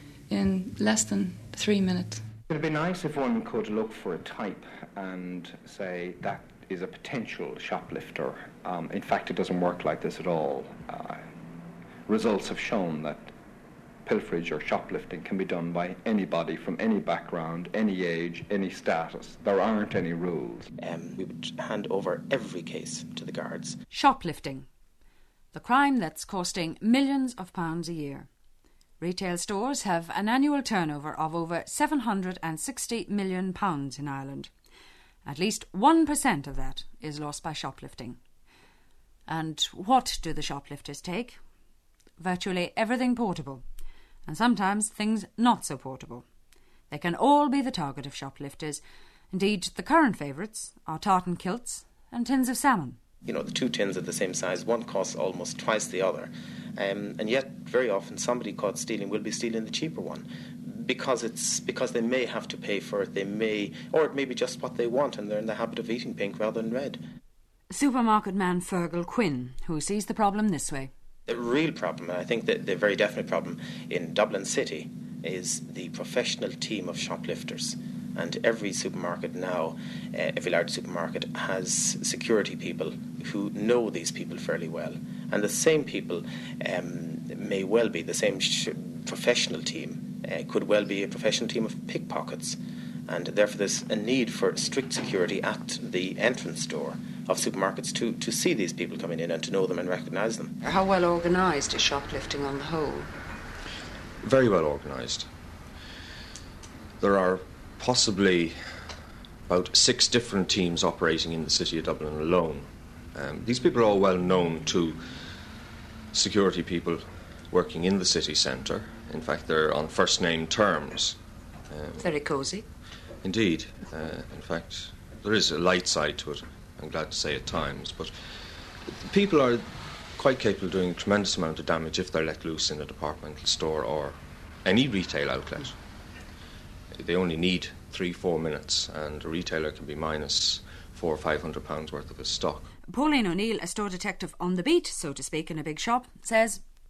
in less than three minutes. It'd be nice if one could look for a type and say that is a potential shoplifter. Um, in fact, it doesn't work like this at all. Uh, results have shown that pilferage or shoplifting can be done by anybody from any background, any age, any status. There aren't any rules. Um, we would hand over every case to the guards. Shoplifting. The crime that's costing millions of pounds a year. Retail stores have an annual turnover of over £760 million in Ireland. At least 1% of that is lost by shoplifting. And what do the shoplifters take? Virtually everything portable and sometimes things not so portable. They can all be the target of shoplifters. Indeed, the current favourites are tartan kilts and tins of salmon. You know, the two tins are the same size, one costs almost twice the other. Um, and yet, very often, somebody caught stealing will be stealing the cheaper one because it's because they may have to pay for it. They may, or it may be just what they want, and they're in the habit of eating pink rather than red. Supermarket man Fergal Quinn, who sees the problem this way. The real problem, and I think that the very definite problem in Dublin City, is the professional team of shoplifters. And every supermarket now, uh, every large supermarket, has security people who know these people fairly well. And the same people um, may well be the same sh- professional team, uh, could well be a professional team of pickpockets. And therefore, there's a need for strict security at the entrance door of supermarkets to, to see these people coming in and to know them and recognise them. How well organised is shoplifting on the whole? Very well organised. There are possibly about six different teams operating in the city of Dublin alone. Um, these people are all well known to security people working in the city centre. In fact, they're on first name terms. Um, Very cosy. Indeed. Uh, in fact, there is a light side to it. I'm glad to say at times. But people are quite capable of doing a tremendous amount of damage if they're let loose in a departmental store or any retail outlet. They only need three, four minutes, and a retailer can be minus four or five hundred pounds worth of his stock. Pauline O'Neill, a store detective on the beat, so to speak, in a big shop, says